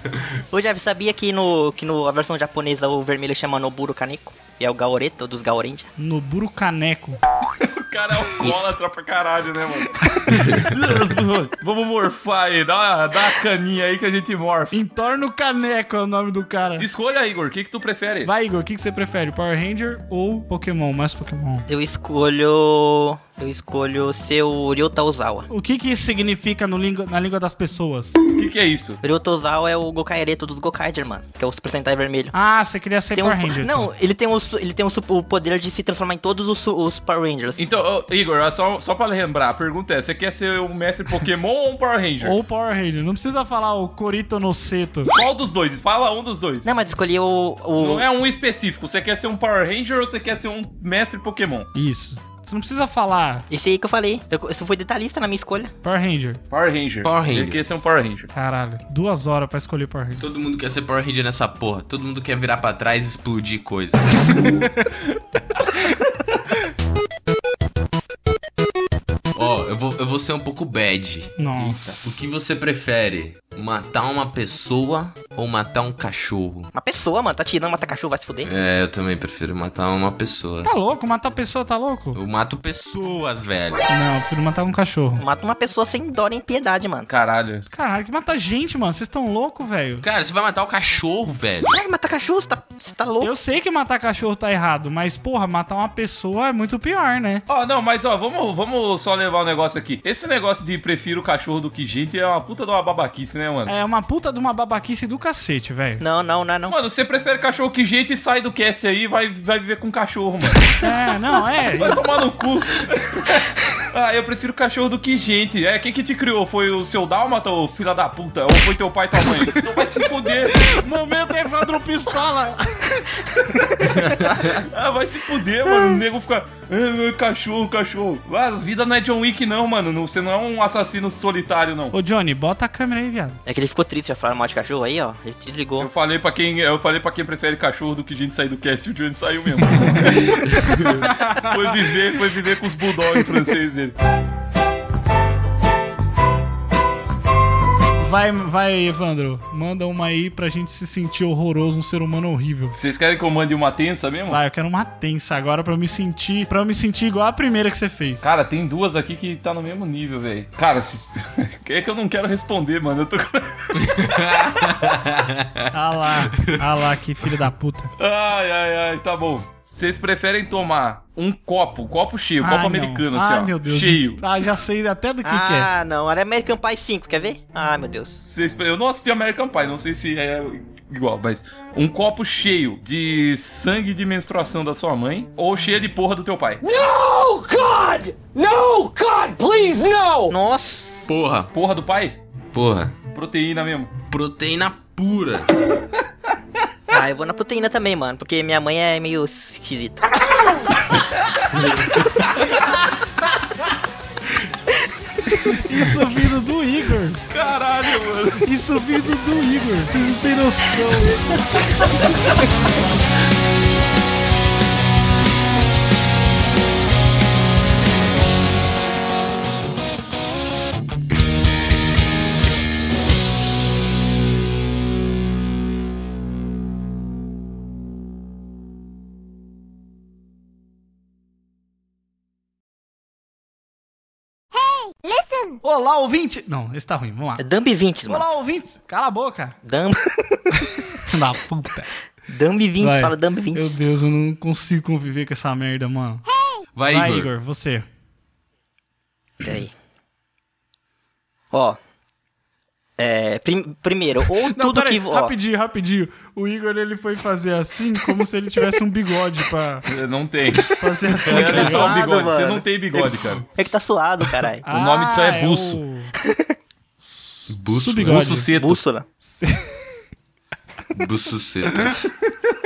Ô, Jeff, sabia que no, que no a versão japonesa o vermelho chama Noburo Kaneko? E é o Gaoreto dos Gaorenja? Noburo Caneco. O cara é alcoólatra pra caralho, né, mano? Vamos morfar aí, dá, dá a caninha aí que a gente morfa. Entorno Caneco é o nome do cara. Escolha, Igor, o que, que tu prefere? Vai, Igor, o que, que você prefere? Power Ranger ou Pokémon? Mais Pokémon. Eu escolho. Eu escolho ser o Ryota Ozawa. O que, que isso significa no língua- na língua das pessoas? O que, que é isso? Ryota Ozawa é o Gokaireto dos Gokaider, mano. Que é o Super Sentai vermelho. Ah, você queria ser Tem um- Power então. Ranger. não, ele tem, o, su- ele tem o, su- o poder de se transformar em todos os, su- os Power Rangers. Então, ô, Igor, ó, só, só pra lembrar, a pergunta é: você quer ser um mestre Pokémon ou um Power Ranger? então. Ou Power Ranger. Não precisa falar o Corito no Seto. Qual dos dois? Fala um dos dois. Não, mas escolhi o. o- Não é um específico. Você quer ser um Power Ranger ou você quer ser um mestre Pokémon? Isso. Você não precisa falar Esse aí que eu falei. Eu, isso foi detalhista na minha escolha. Power Ranger. Power Ranger. Power Ranger. Ele quer ser um Power Ranger. Caralho, duas horas pra escolher Power Ranger. Todo mundo quer ser Power Ranger nessa porra. Todo mundo quer virar pra trás e explodir coisa. Ó, eu, vou, eu vou ser um pouco bad. Nossa. O que você prefere? Matar uma pessoa ou matar um cachorro? Uma pessoa, mano, tá tirando, mata cachorro, vai se fuder. É, eu também prefiro matar uma pessoa. Tá louco? Matar pessoa tá louco? Eu mato pessoas, velho. Não, eu prefiro matar um cachorro. Mata uma pessoa sem dó nem piedade, mano. Caralho. Caralho, que matar gente, mano. Vocês tão louco, velho. Cara, você vai matar o cachorro, velho. Ai, mata cachorro, você tá, você tá louco. Eu sei que matar cachorro tá errado, mas, porra, matar uma pessoa é muito pior, né? Ó, não, mas ó, vamos, vamos só levar o negócio aqui. Esse negócio de prefiro cachorro do que gente é uma puta de uma babaquice, né, né, mano? É uma puta de uma babaquice do cacete, velho. Não, não, não, é não. Mano, você prefere cachorro que jeito e sai do cast aí e vai, vai viver com cachorro, mano. É, não, é. Vai tomar no cu. Ah, eu prefiro cachorro do que gente. É, quem que te criou? Foi o seu dálmata, ô filha da puta? Ou foi teu pai e tua mãe? Então vai se fuder. Momento Evandro Pistola. Ah, vai se fuder, mano. O nego fica. "Ah, Cachorro, cachorro. Ah, vida não é John Wick, não, mano. Não- Você não é um assassino solitário, não. Ô, Johnny, bota a câmera aí, viado. É que ele ficou triste, já falaram mal de cachorro aí, ó. Ele desligou. Eu falei pra quem, eu falei para quem prefere cachorro do que gente sair do cast, o Johnny saiu mesmo. foi viver, foi viver com os bulldogs francês dele. Vai, vai, Evandro. Manda uma aí pra gente se sentir horroroso, um ser humano horrível. Vocês querem que eu mande uma tensa mesmo? Vai, eu quero uma tensa agora pra eu me sentir. para eu me sentir igual a primeira que você fez. Cara, tem duas aqui que tá no mesmo nível, velho. Cara, se... é que eu não quero responder, mano. Eu tô com- Ah lá, ah lá, que filho da puta. Ai, ai, ai, tá bom. Vocês preferem tomar um copo, copo cheio, Ah, copo não. americano, ah, assim, ó. meu Deus. cheio. Ah, já sei até do que que é. ah, não, era American Pie 5, quer ver? Ah, meu Deus. Vocês pre- Eu não assisti American Pie, não sei se é igual, mas um copo cheio de sangue de menstruação da sua mãe ou cheio de porra do teu pai. No, God! No, God, please, Oh. no! Nossa, Porra, Porra do pai? porra. Proteína mesmo. Proteína pura. ah, eu vou na proteína também, mano, porque minha mãe é meio esquisita. Isso vindo do Igor. Caralho, mano. Isso vindo do Igor. Vocês não têm noção. Olá, ouvinte. Não, esse tá ruim. Vamos lá. É Dumb 20, mano. Olá, ouvinte. Cala a boca. Dumb, Na puta. Dumb 20, Vai. fala Dumb 20. Meu Deus, eu não consigo conviver com essa merda, mano. É Vai, Vai, Igor. Igor, você. Peraí. Ó. É. prim- primeiro, ou Não, tudo peraí, que. Ó, rapidinho, rapidinho. O Igor, ele foi fazer assim, como se ele tivesse um bigode pra Não tem. fazer assim. Você tá é só ligado? zoado, um bigode. Você mano. não tem bigode, cara. é que tá suado, caralho. Ah, nome disso é buço. o- Buço, Subigode. Buço cedo. Bússola. Buçuceta.